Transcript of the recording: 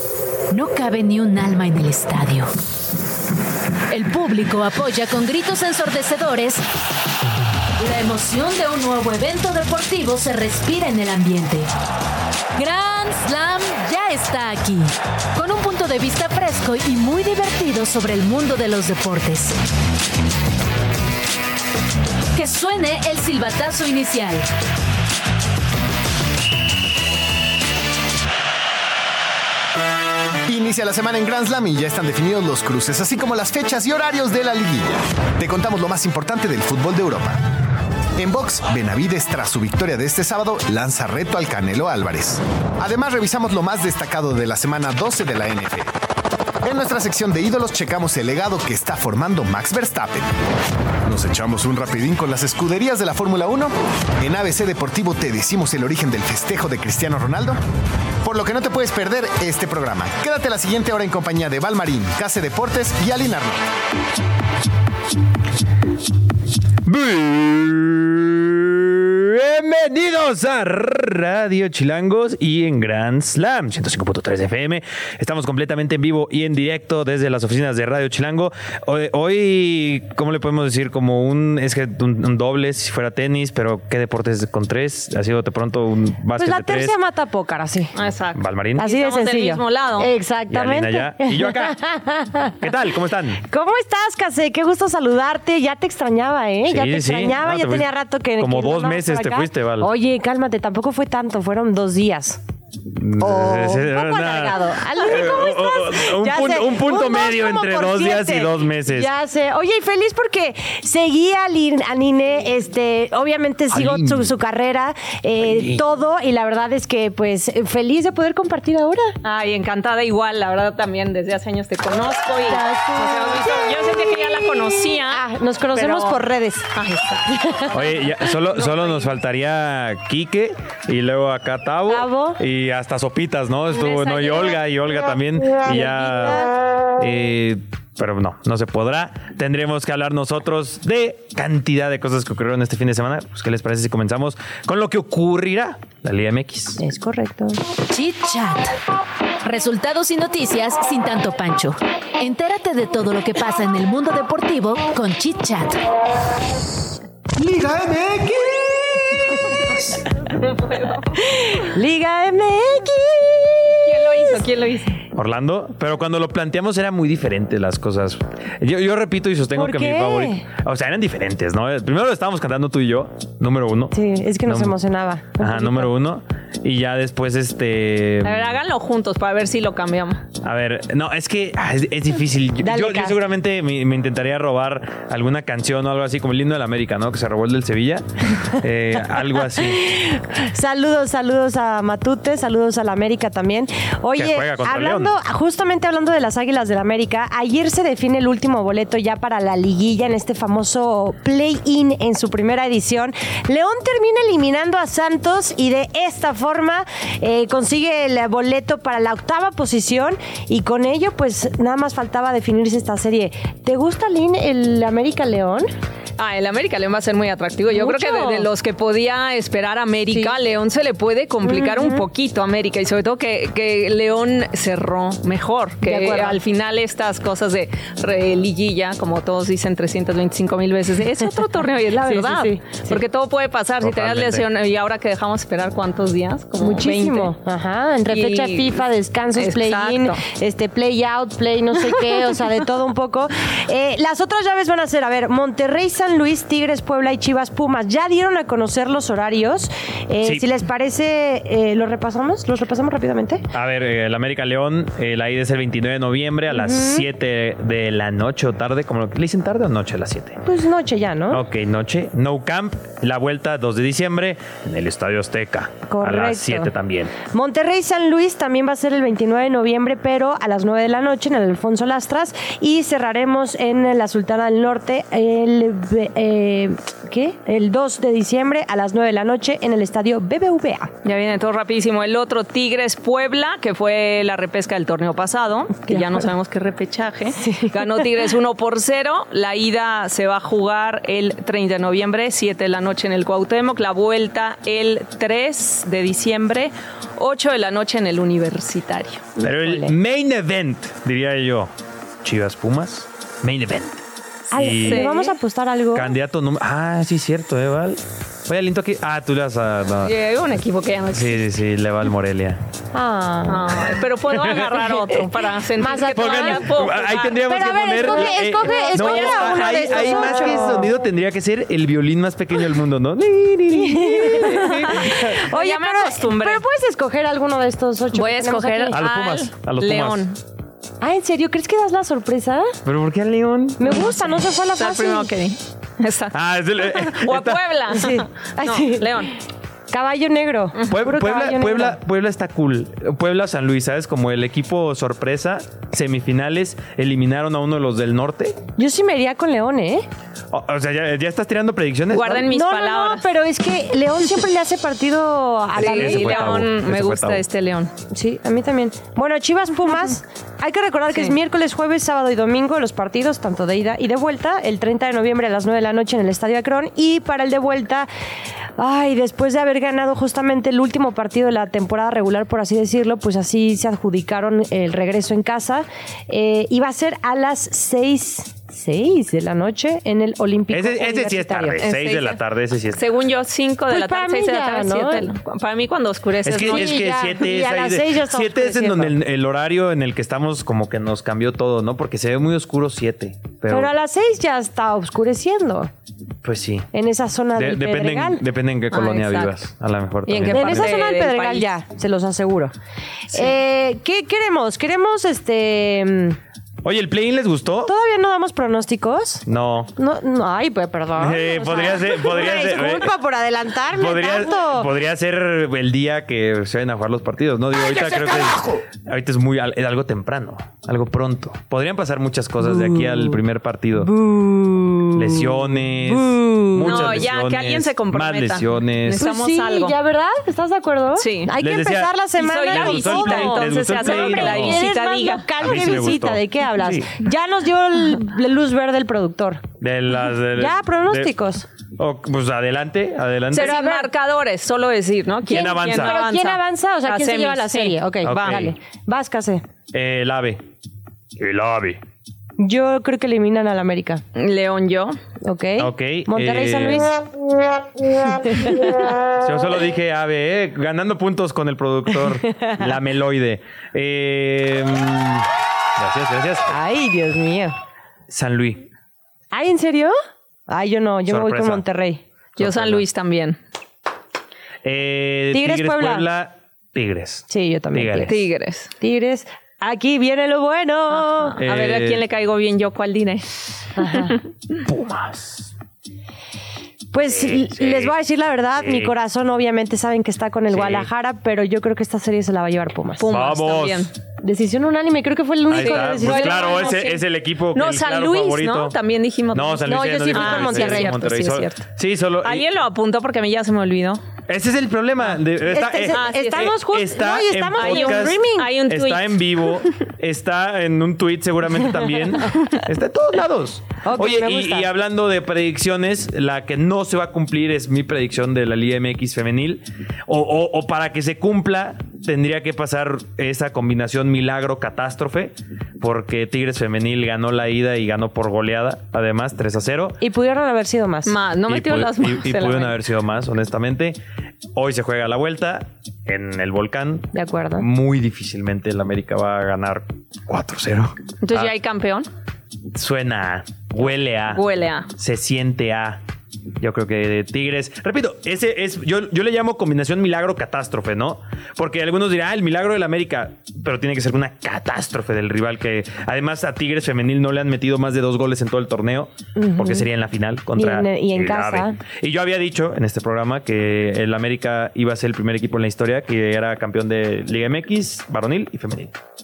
No cabe ni un alma en el estadio. El público apoya con gritos ensordecedores. La emoción de un nuevo evento deportivo se respira en el ambiente. Grand Slam ya está aquí, con un punto de vista fresco y muy divertido sobre el mundo de los deportes. Que suene el silbatazo inicial. Inicia la semana en Grand Slam y ya están definidos los cruces, así como las fechas y horarios de la liguilla. Te contamos lo más importante del fútbol de Europa. En box, Benavides, tras su victoria de este sábado, lanza reto al Canelo Álvarez. Además, revisamos lo más destacado de la semana 12 de la NFL. En nuestra sección de ídolos, checamos el legado que está formando Max Verstappen. Nos echamos un rapidín con las escuderías de la Fórmula 1. En ABC Deportivo te decimos el origen del festejo de Cristiano Ronaldo. Por lo que no te puedes perder este programa. Quédate la siguiente hora en compañía de Valmarín, Case Deportes y Alin Bienvenidos a Radio Chilangos y en Grand Slam 105.3 FM. Estamos completamente en vivo y en directo desde las oficinas de Radio Chilango. Hoy, hoy ¿cómo le podemos decir? Como un es que un, un doble si fuera tenis, pero ¿qué deportes con tres? Ha sido de pronto un básquet Pues la de tres. tercia mata pócar, así. Exacto. Valmarín. Así de Estamos del sencillo. mismo lado. Y Alina Exactamente. allá, y yo acá. ¿Qué tal? ¿Cómo están? ¿Cómo estás, Case? Qué gusto saludarte. Ya te extrañaba, ¿eh? ya Sí, te sí. extrañaba, No, ya te tenía fuiste- rato que. como que no dos andábamos meses por te acá. fuiste, Val. Oye, cálmate, tampoco fue tanto, fueron dos días. O un Sí, sí, poco nada. Eh, alargado. Alonso, ¿cómo estás? Un Ya pun- sé, un punto dos medio como entre por dos días siete. y dos meses. Ya sé. Oye, y feliz porque seguí a, Lin- a Nine, este, obviamente sigo Lin. su, su carrera, eh, E. todo, y la verdad es que, pues, feliz de poder compartir ahora. Ay, encantada igual, la verdad también desde hace años te conozco y nos hemos visto. Yo sentía que ya la conocía. Ah, nos conocemos pero- por redes. Ay, está. Oye, ya, solo, solo nos faltaría Quique y luego acá Tavo. Tavo. Y hasta Sopitas, ¿no? Estuvo, ¿no? Y Desayuno. Olga, y Olga también. Y ya. eh, pero no, no se podrá. Tendremos que hablar nosotros de cantidad de cosas que ocurrieron este fin de semana. Pues, ¿Qué les parece si comenzamos con lo que ocurrirá la Liga MX? Es correcto. Chit Chat. Resultados y noticias sin tanto pancho. Entérate de todo lo que pasa en el mundo deportivo con Chit Chat. ¡Liga MX! Liga MX. ¿Quién lo hizo? ¿Quién lo hizo? Orlando, pero cuando lo planteamos eran muy diferentes las cosas. Yo, yo repito y sostengo ¿Por que qué? mi favorito. O sea, eran diferentes, ¿no? Primero lo estábamos cantando tú y yo, número uno. Sí, es que nos Num- emocionaba. un Ajá, poquito. número uno. Y ya después, este. A ver, háganlo juntos para ver si lo cambiamos. A ver, no, es que ah, es, es difícil. Yo, Dale, yo- yo Cas. seguramente me, me intentaría robar alguna canción o algo así, como el himno de la América, ¿no? Que se robó el del Sevilla. Eh, algo así. Saludos, saludos a Matute, saludos a la América también. Oye, juega contra hablando, León. justamente hablando de las Águilas del América, ayer se define el último boleto ya para la liguilla en este famoso play-in en su primera edición. León termina eliminando a Santos y de esta forma eh, consigue el boleto para la octava posición y con ello pues nada más faltaba definirse esta serie. ¿Te gusta, Lin, el América León? Ah, el América León va a ser muy atractivo. Yo creo que Mucho. de, de los que podía esperar América, León se le puede complicar un poquito a América y sobre todo que, que León cerró mejor. De Que acuerdo. al final estas cosas de re- liguilla, como todos dicen 325 mil veces, es otro torneo y es la Sí, sí, verdad. sí, sí. Porque todo puede pasar. Si Totalmente. tenías lesión y ahora que dejamos esperar cuántos días, como Muchísimo. 20. Ajá. Entre Y- fecha FIFA, descansos, play-in, Exacto. este, play-out, play no sé qué, o sea, de todo un poco. Eh, las otras llaves van a ser, a ver, Monterrey, San Luis, Tigres, Puebla y Chivas Pumas. Ya dieron a conocer los horarios. Eh, Sí. Si les parece, eh, ¿los repasamos? ¿Los repasamos rápidamente? A ver, eh, el América León, eh, la ida es el 29 de noviembre a las 7 de la noche o tarde. Como lo que le dicen tarde o noche a las 7. Pues noche ya, ¿no? Ok, noche. No Camp, la vuelta 2 de diciembre en el Estadio Azteca. A Correcto. las 7 también. Monterrey San Luis también va a ser el 29 de noviembre, pero a las 9 de la noche en el Alfonso Lastras. Y cerraremos en la Sultana del Norte el ve- eh, ¿qué? el 2 de diciembre a las 9 de la noche en el estadio BBVA. Ya viene todo rapidísimo. El otro Tigres Puebla, que fue la repesca del torneo pasado, que ya no sabemos qué repechaje. Ganó Tigres 1 por 0. La ida se va a jugar el 30 de noviembre, 7 de la noche en el Cuauhtémoc. La vuelta el 3 de diciembre, 8 de la noche en el Universitario. Pero el Híjole. main event, diría yo. Chivas Pumas, main event. Ay, Sí. ¿Le vamos a apostar algo? Candidato número. Ah, sí, cierto, eh, Val. Oye, lindo aquí. Ah, tú le vas a. no. Llegó un equipo que ya no Sí, existe. sí, sí, le va al Morelia. Ah. Ay, pero puedo agarrar otro para sentir que Mazatlán. todavía puedo jugar. ahí tendríamos Pero a que ver, poner. eh, escoge- escoge- escoge a uno ahí, de estos ahí más ocho. que el sonido tendría que ser el violín más pequeño del mundo, ¿no? Oye, ya me acostumbré. pero puedes escoger alguno de estos ocho. Voy que a tenemos escoger aquí. A los al Pumas, a los Pumas. León. Ah, ¿en serio? ¿Crees que das la sorpresa? ¿Pero por qué al León? Me gusta, no se fue la Está el fácil. primero que di. Exacto. Ah, es el. eh, O a está- Puebla. Sí. Ay, No, sí. León. Caballo negro. Pue- Puro caballo Puebla, negro. Puebla, Puebla está cool. Puebla San Luis, ¿sabes? Como el equipo sorpresa, semifinales, eliminaron a uno de los del norte. Yo sí me iría con León, ¿eh? O, o sea, ya, ya estás tirando predicciones. Guarden mis no, no, palabras. no, pero es que León siempre le hace partido a la Sí, Ese fue tabú, ese León, me fue tabú. gusta este León. Sí, a mí también. Bueno, Chivas Pumas, hay que recordar que Sí. es miércoles, jueves, sábado y domingo los partidos, tanto de ida y de vuelta, el 30 de noviembre a las 9 de la noche en el Estadio Akron y para el de vuelta, ay, después de haber ganado justamente el último partido de la temporada regular, por así decirlo, pues así se adjudicaron el regreso en casa. Eh, iba a ser a las 6, 6 de la noche en el Olímpico. Ese, ese sí es Universitario. tarde, Ese 6 de la tarde, ese sí es Según yo, 5 de Pues la para tarde, 6 de mí la ya, tarde, ¿no? 7. Para mí cuando oscurece Es que, ¿no? es Sí, que ya. siete Y es a ahí las de- seis ya estamos siete es en creciendo. donde el, el horario en el que estamos como que nos cambió todo, ¿no? Porque se ve muy oscuro siete. Pero, Pero a las 6 ya está oscureciendo pues sí. en esa zona De- del depende, Pedregal. Ah, en, depende en qué colonia exacto. vivas, a lo mejor Y en también. qué En esa parte zona del del Pedregal país. ya, se los aseguro. Eh, ¿Qué queremos? Queremos, este... mm, Oye, ¿el play-in les gustó? ¿Todavía no damos pronósticos? No. No, no, ay, pues perdón. Eh, o podría ser- podría una ser, eh, Disculpa por adelantarme Podría, tanto. podría ser el día que se vayan a jugar los partidos, ¿no? Digo, ahorita creo que ahorita es muy al- es algo temprano, algo pronto. Podrían pasar muchas cosas de Uh. aquí al primer partido. Lesiones, muchas No, ya, que lesiones, alguien se comprometa. más lesiones. Necesitamos Pues sí, algo. ya, ¿verdad? ¿Estás de acuerdo? Sí. Hay Les que decía, empezar la y Y semana. soy la con gustó el visita, play, todo. les entonces gustó el se hace lo play, que la ¿no? Eres visita más diga. local A mí que sí me visita, gustó. ¿de qué hablas? Sí. Ya nos dio el- la luz verde el productor. De las de- Ya, de- pronósticos. o, pues adelante, adelante. Pero sin marcadores, solo decir, ¿no? ¿Quién avanza? Pero ¿quién avanza? O sea, A ¿quién se lleva la semis, sí. serie? Ok, Ok. va, dale. Vas, Case. El ave. El ave. Yo creo que eliminan al América. León, yo. Ok. Ok, Monterrey eh, San Luis. Yo solo dije ave, eh, ganando puntos con el productor, la meloide. Eh, mm, gracias, gracias. Ay, Dios mío. San Luis. Ay, ¿en serio? Ay, yo no, yo me voy con Sorpresa. Monterrey. Yo San Luis también. Eh, Tigres, Puebla. Tigres. Sí, yo también. Tigres. Tigres. Tigres. Tigres. Aquí viene lo bueno. A ver, ¿a Eh, quién le caigo bien yo? ¿Cuál diré? Pumas. Pues sí, l- les voy a decir la verdad, sí. mi corazón obviamente saben que está con el Sí. Guadalajara, pero yo creo que esta serie se la va a llevar Pumas. Pumas Vamos. también. Decisión unánime, creo que fue el Ahí único. está. decisión Pues claro, unánime. ese es el equipo que No, el San claro Luis, favorito. ¿no? También dijimos- No, San Luis. No, ya yo sí dijo fui con San Luis, Monterrey. sí, Sí, es solo- cierto. Sí, solo. Alguien lo apuntó porque a mí ya se me olvidó. Ese es el problema. de- está- Este- eh, ah, sí, estamos eh, justo- está no, y en estamos en un podcast, streaming. Hay un Está tweet. en vivo. Está en un tweet seguramente también. Está en todos lados. Ok, Oye, me y- gusta. y, hablando de predicciones, la que no se va a cumplir es mi predicción de la Liga MX femenil. O, o- o para que se cumpla, tendría que pasar esa combinación milagro-catástrofe. Porque Tigres femenil ganó la ida y ganó por goleada. Además, 3 a 0. Y pudieron haber sido más. Ma, no Y metió pu- las y- manos. Y, en la pudieron mano. haber sido más, honestamente. Hoy se juega la vuelta en el volcán. De acuerdo. Muy difícilmente el América va a ganar 4-0. Entonces Ah, ya hay campeón. Suena, a, huele a, Huele a. se siente a. Yo creo que de Tigres. Repito, ese es. Yo, yo le llamo combinación milagro-catástrofe, ¿no? Porque algunos dirán, ah, el milagro del América. Pero tiene que ser una catástrofe del rival que. Además, a Tigres Femenil no le han metido más de dos goles en todo el torneo. Porque sería en la final contra. Y en- eh, y en el casa. AVE. Y yo había dicho en este programa que el América iba a ser el primer equipo en la historia que era campeón de Liga MX, varonil y femenil.